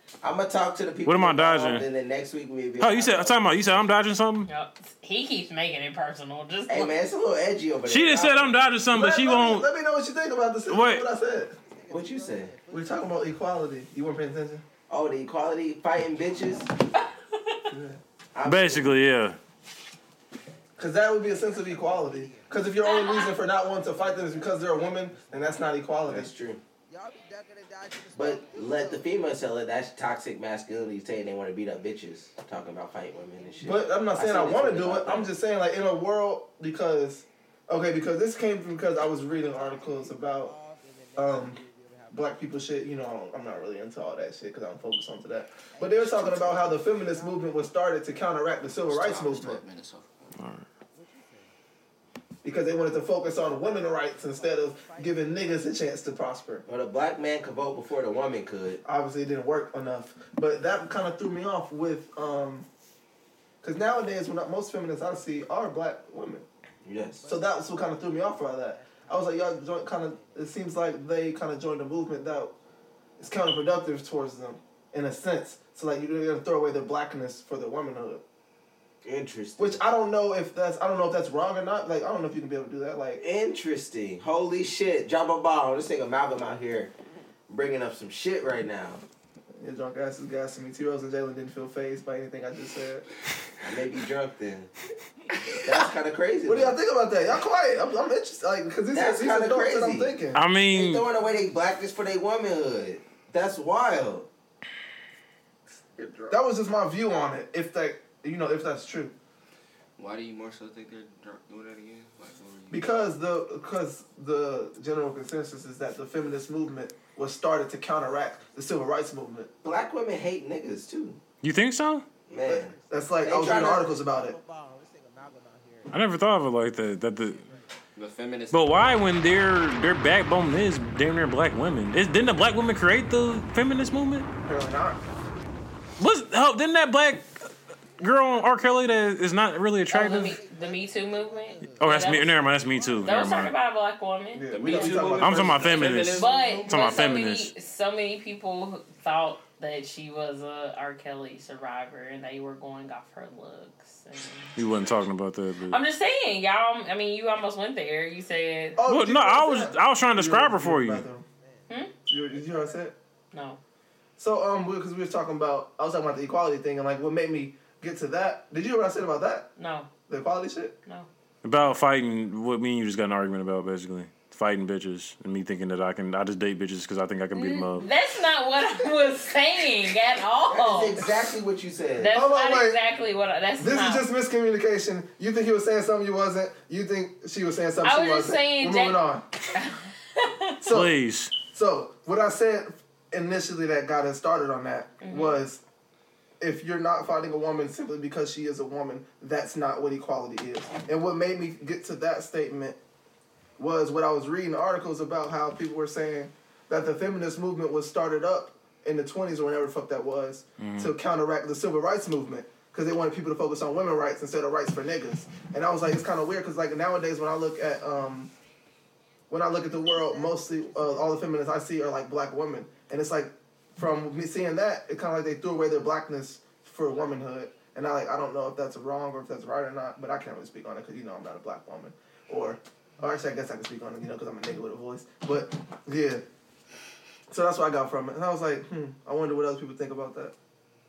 I'm gonna talk to the people. What am I involved, dodging? And then next week we'll be. Oh, you said I'm talking about you said I'm dodging something. Yup. He keeps making it personal. Just Hey man, it's a little edgy over there. She just said I'm dodging something, but Let- she let me- won't. Let me know what you think about this. Wait. What I said. What you said? We were talking about equality. You weren't paying attention. Oh, the equality fighting bitches. I'm- Basically, yeah. Because that would be a sense of equality. Because if your only reason for not wanting to fight them is because they're a woman, then that's not equality. That's true. But let the females tell it that's toxic masculinity saying they want to beat up bitches. talking about fighting women and shit. But I'm not saying I, seen this want to on do the it. I'm document. just saying, like, in a world, because, okay, because this came from because I was reading articles about um, black people shit. You know, I don't- I'm not really into all that shit because I don't focus onto that. But they were talking about how the feminist movement was started to counteract the civil rights movement because they wanted to focus on women rights instead of giving niggas a chance to prosper. Well, the black man could vote before the woman could. Obviously, it didn't work enough. But that kind of threw me off with, um, because nowadays, when I, most feminists I see are black women. Yes. So that was what kind of threw me off by that. I was like, y'all joined kind of. It seems like they kind of joined a movement that is counterproductive towards them in a sense. So like you're gonna throw away the blackness for the womanhood, Interesting. which I don't know if that's I don't know if that's wrong or not. Like I don't know if you can be able to do that. Like Interesting. Holy shit. Drop a bomb. This nigga Malcolm out here bringing up some shit right now. Your drunk ass is gassing me. T Rose and Jalen didn't feel phased by anything I just said. I may be drunk then. That's kind of crazy. What do though. y'all think about that? Y'all quiet. I'm, I'm interested. Like, because these That's these kinda adults that I'm crazy. thinking. I They mean, throwing away their blackness for their womanhood. That's wild. That was just my view on it. If that, you know, if that's true. Why do you more so think they're dr- doing that again? Like, what were you? Because the because the general consensus is that the feminist movement was started to counteract the civil rights movement. Black women hate niggas too. you think so? Man, That's like They I was tryna- reading articles about it. I never thought of it like that. That the the feminist. but why when their their backbone is damn near black women? Is didn't the black women create the feminist movement? Apparently not. Was oh, didn't that black girl on R. Kelly that is not really Oh, the, attractive? me, the Me Too movement. Oh, that's me. That was- Never mind. That's me too. That Never was talking mind. about a black woman. Yeah, we The Me don't- we Too talking movement. about I'm talking about feminists. Feminism. But, but about so, many, feminists. so many people who thought that she was a R. Kelly survivor and they were going off her looks. And... You wasn't talking about that. But. I'm just saying, y'all. I mean, you almost went there. You said Oh, Well, did you no, hear what I was said? I was trying to describe her You for heard you. about them. Hmm? You- Did you hear what I said? no. So um, because we, were talking about, I was talking about the equality thing, and like what made me get to that. Did you hear what I said about that? No, The equality shit. no. About fighting, what me and you just got an argument about, basically. Fighting bitches and me thinking that I can, I just date bitches because I think I can beat Mm, them up. That's not what I was saying at all. that's exactly what you said. That's Hold on, not wait. exactly what I, that's This not. is just miscommunication. You think he was saying something you wasn't. You think she was saying something I she was just wasn't. saying We're that- moving on. So Please. So what I said initially that got us started on that was, if you're not fighting a woman simply because she is a woman, that's not what equality is. And what made me get to that statement was what I was reading articles about how people were saying that the feminist movement was started up in the 20s or whenever the fuck that was to counteract the civil rights movement because they wanted people to focus on women rights instead of rights for niggas. And I was like, it's kind of weird because like nowadays when I look at um, when I look at the world, mostly uh, all the feminists I see are like black women, and it's like from me seeing that, it kind of like they threw away their blackness for womanhood, and I like I don't know if that's wrong or if that's right or not, but I can't really speak on it because you know I'm not a black woman, or, or actually I guess I can speak on it, you know, because I'm a nigga with a voice, but yeah. So that's what I got from it, and I was like, hmm, I wonder what other people think about that.